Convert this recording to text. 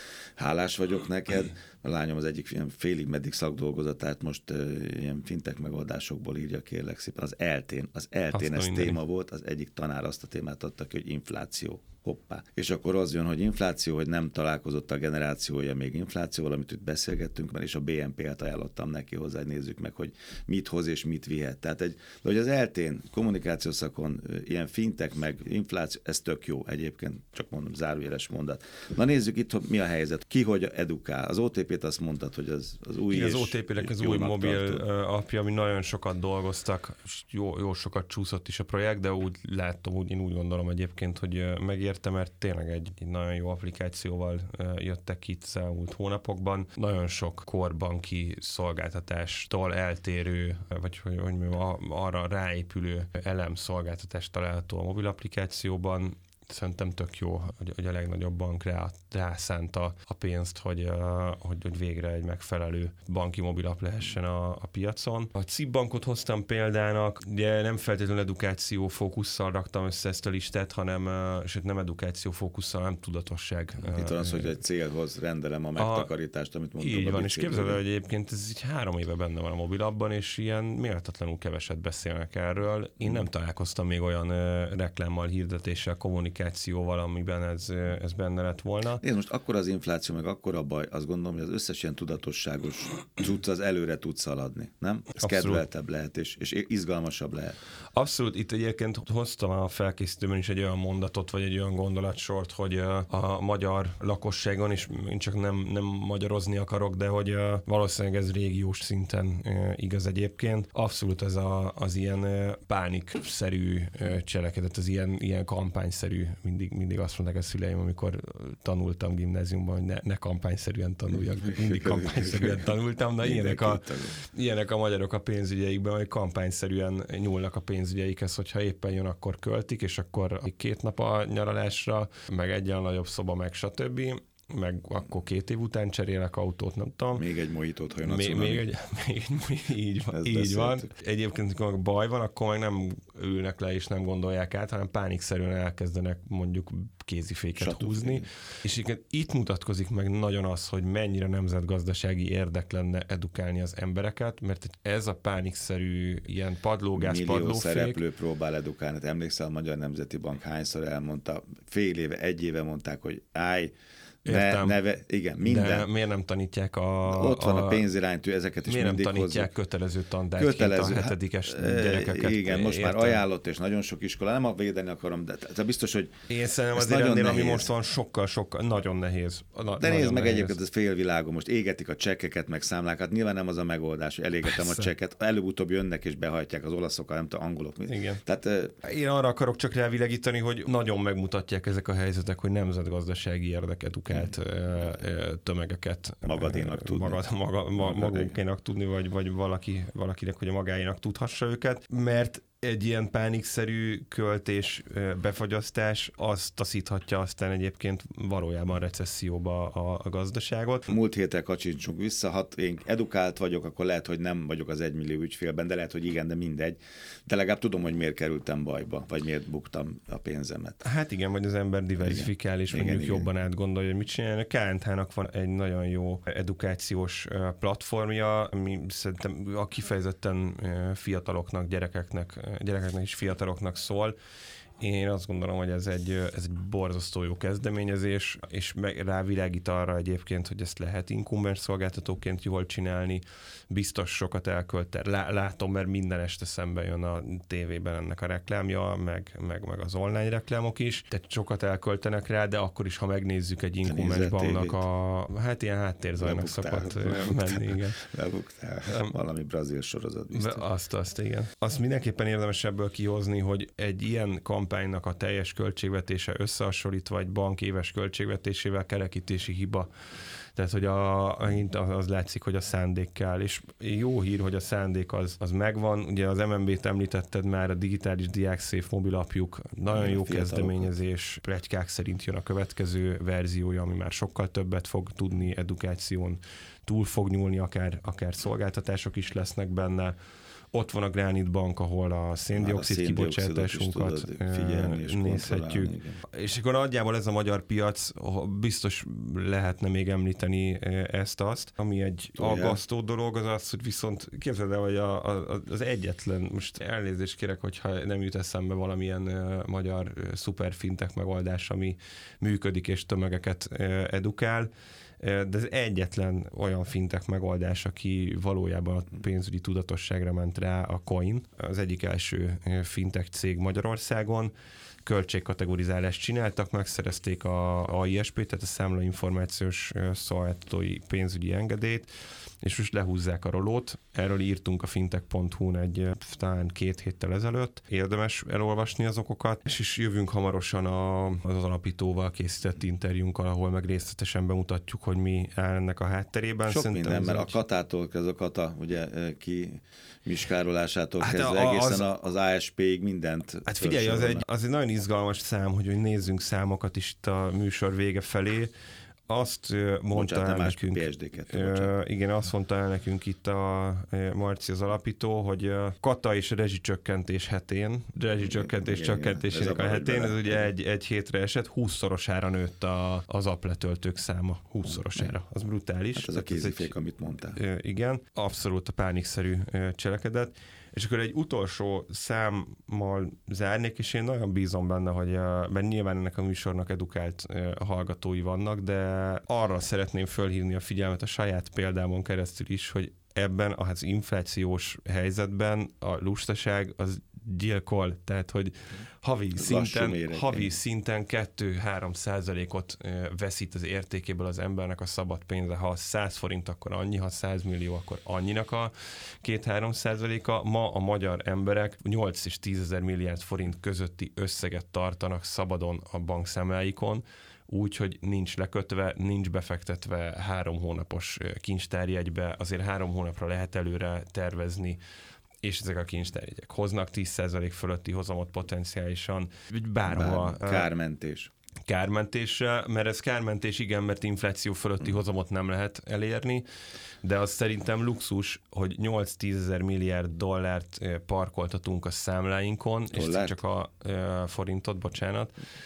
Hálás vagyok neked, a lányom az egyik ilyen félig meddig szakdolgozatát most uh, ilyen fintek megoldásokból írja kérlek szépen. Az eltén, az eltén ez téma volt, az egyik tanár azt a témát adta ki, hogy infláció hoppá. És akkor az jön, hogy infláció, hogy nem találkozott a generációja még inflációval, amit itt beszélgettünk, mert és a BNP-t ajánlottam neki hozzá, hogy nézzük meg, hogy mit hoz és mit vihet. Tehát egy, de hogy az eltén kommunikációszakon ilyen fintek meg infláció, ez tök jó egyébként, csak mondom, zárójeles mondat. Na nézzük itt, hogy mi a helyzet, ki hogy edukál. Az OTP-t azt mondtad, hogy az, az új Az OTP-nek az új mobil tartod. apja, ami nagyon sokat dolgoztak, jó, jó sokat csúszott is a projekt, de úgy látom, úgy, én úgy gondolom egyébként, hogy megér érte, mert tényleg egy, egy nagyon jó applikációval jöttek itt az elmúlt hónapokban. Nagyon sok korbanki szolgáltatástól eltérő, vagy hogy, hogy arra ráépülő elemszolgáltatást található a mobil applikációban szerintem tök jó, hogy, hogy a legnagyobb bank rá, rászánta a pénzt, hogy, hogy, hogy végre egy megfelelő banki mobilap lehessen a, a piacon. A CIP bankot hoztam példának, ugye nem feltétlenül edukáció fókusszal raktam össze ezt a listát, hanem, sőt nem edukáció fókusszal, hanem tudatosság. Itt van az, hogy egy célhoz rendelem a megtakarítást, amit mondtam. Így van, és képzeld hogy egyébként ez így három éve benne van a mobilabban, és ilyen méltatlanul keveset beszélnek erről. Én nem találkoztam még olyan reklámmal, hirdetéssel, kommunikációval, kommunikációval, amiben ez, ez benne lett volna. Nézd, most akkor az infláció, meg akkor a baj, azt gondolom, hogy az összes ilyen tudatosságos cucc az előre tud szaladni, nem? Ez Abszolút. kedveltebb lehet, és, és izgalmasabb lehet. Abszolút, itt egyébként hoztam a felkészítőben is egy olyan mondatot, vagy egy olyan gondolatsort, hogy a magyar lakosságon, és én csak nem, nem magyarozni akarok, de hogy valószínűleg ez régiós szinten igaz egyébként. Abszolút ez a, az ilyen pánikszerű cselekedet, az ilyen, ilyen kampányszerű, mindig, mindig azt mondták a szüleim, amikor tanultam gimnáziumban, hogy ne, ne kampányszerűen tanuljak, mindig kampányszerűen tanultam, na ilyenek a, ilyenek a magyarok a pénzügyeikben, hogy kampányszerűen nyúlnak a pénzügyeikhez, hogyha éppen jön, akkor költik, és akkor két nap a nyaralásra, meg egyen nagyobb szoba, meg stb meg akkor két év után cserélek autót, nem tudom. Még egy mojitót, ha jön még, még egy, még egy, így van. így van. Egyébként, amikor baj van, akkor meg nem ülnek le és nem gondolják át, hanem pánikszerűen elkezdenek mondjuk kéziféket Satú húzni. És itt mutatkozik meg nagyon az, hogy mennyire nemzetgazdasági érdek lenne edukálni az embereket, mert ez a pánikszerű ilyen padlógás, Millió padlófék. szereplő próbál edukálni. Emlékszel, a Magyar Nemzeti Bank hányszor elmondta, fél éve, egy éve mondták, hogy állj, Értem. Ne, neve, igen, minden. De miért nem tanítják a... Ott van a, a pénziránytű, ezeket is miért mindig nem tanítják hozzuk. kötelező tantárgyként kötelező, a hetedikes hát, gyerekeket? Igen, most értem. már ajánlott, és nagyon sok iskola, nem a védeni akarom, de, de biztos, hogy Én szerintem az ennél, ami most van, sokkal, sokkal, nagyon nehéz. Na, de nézd meg nehéz. egyébként, ez félvilágon, most égetik a csekkeket, meg számlákat, nyilván nem az a megoldás, hogy elégetem Persze. a csekket, előbb-utóbb jönnek és behajtják az olaszok, nem tudom, angolok. Igen. Tehát, Én arra akarok csak rávilegíteni, hogy nagyon megmutatják ezek a helyzetek, hogy nemzetgazdasági érdeket ukált tömegeket magadénak tudni. Magad, maga, ma, magunkénak tudni, vagy, vagy valaki, valakinek, hogy a magáénak tudhassa őket, mert egy ilyen pánikszerű költés, befagyasztás az taszíthatja aztán egyébként valójában recesszióba a, a gazdaságot. Múlt héten kacsincsunk vissza, ha én edukált vagyok, akkor lehet, hogy nem vagyok az egymillió ügyfélben, de lehet, hogy igen, de mindegy. De legalább tudom, hogy miért kerültem bajba, vagy miért buktam a pénzemet. Hát igen, vagy az ember diversifikál, és igen, mondjuk igen, jobban igen. átgondolja, hogy mit csinálja. A KNT-nak van egy nagyon jó edukációs platformja, ami szerintem a kifejezetten fiataloknak, gyerekeknek gyerekeknek és fiataloknak szól. Én azt gondolom, hogy ez egy, ez egy borzasztó jó kezdeményezés, és rávilágít arra egyébként, hogy ezt lehet inkumbens szolgáltatóként jól csinálni, biztos sokat elkölt, látom, mert minden este szembe jön a tévében ennek a reklámja, meg, meg, meg az online reklámok is, tehát sokat elköltenek rá, de akkor is, ha megnézzük egy inkumbens banknak a, hát ilyen háttérzajnak szokott menni, igen. Lebuktál. Valami brazil sorozat biztos. Azt, azt, igen. Azt mindenképpen érdemes ebből kihozni, hogy egy ilyen kampánynak a teljes költségvetése összehasonlítva egy bank éves költségvetésével kerekítési hiba. Tehát, hogy a, az látszik, hogy a szándék kell, és jó hír, hogy a szándék az, az megvan. Ugye az MNB-t említetted már, a digitális diákszéf mobilapjuk, nagyon jó kezdeményezés, plegykák szerint jön a következő verziója, ami már sokkal többet fog tudni edukáción, túl fog nyúlni, akár, akár szolgáltatások is lesznek benne ott van a Granite Bank, ahol a széndiokszid kibocsátásunkat nézhetjük. És akkor nagyjából ez a magyar piac, biztos lehetne még említeni ezt-azt, ami egy Olyan. aggasztó dolog, az az, hogy viszont képzeld el, hogy a, a, az egyetlen, most elnézést kérek, hogyha nem jut eszembe valamilyen magyar szuperfintek megoldás, ami működik és tömegeket edukál, de ez egyetlen olyan fintek megoldás, aki valójában a pénzügyi tudatosságra ment rá a Coin, az egyik első fintek cég Magyarországon, költségkategorizálást csináltak, megszerezték a AISP, tehát a számlainformációs szolgáltatói pénzügyi engedélyt, és most lehúzzák a rolót. Erről írtunk a fintech.hu-n egy talán két héttel ezelőtt. Érdemes elolvasni az okokat, és is jövünk hamarosan a, az alapítóval készített interjúnkkal, ahol meg részletesen bemutatjuk, hogy mi áll ennek a hátterében. Sok Szerintem minden, mert egy... a katától, ez a kata, ugye ki miskárolásától hát kezdve a, egészen az, az ASP-ig mindent. Hát figyelj, az egy, az egy nagyon izgalmas szám, hogy, hogy nézzünk számokat is itt a műsor vége felé azt mondta bocsánat, el nekünk, uh, igen, azt mondta el nekünk itt a Marci az alapító, hogy kata és rezsicsökkentés hetén, rezsicsökkentés csökkentésének a hetén, ez ugye egy, egy hétre esett, 20-szorosára nőtt a, az apletöltők száma, 20-szorosára. Az brutális. Hát ez a kézifék, amit mondtál. Igen, abszolút a pánikszerű cselekedet És akkor egy utolsó számmal zárnék, és én nagyon bízom benne, hogy mert nyilván ennek a műsornak edukált hallgatói vannak, de arra szeretném fölhívni a figyelmet a saját példámon keresztül is, hogy ebben az inflációs helyzetben a lustaság az gyilkol, tehát hogy havi szinten, havi szinten 2-3 százalékot veszít az értékéből az embernek a szabad pénze. Ha 100 forint, akkor annyi, ha 100 millió, akkor annyinak a 2-3 százaléka. Ma a magyar emberek 8 és 10 ezer milliárd forint közötti összeget tartanak szabadon a bankszámláikon, úgy, hogy nincs lekötve, nincs befektetve három hónapos kincstárjegybe, azért három hónapra lehet előre tervezni és ezek a kincstárjegyek hoznak 10% fölötti hozamot potenciálisan, bárhova. Bár, kármentés kármentésre, mert ez kármentés igen, mert infláció fölötti hozamot nem lehet elérni, de az szerintem luxus, hogy 8-10 ezer milliárd dollárt parkoltatunk a számláinkon, Dollárt? és csak a forintot, bocsánat.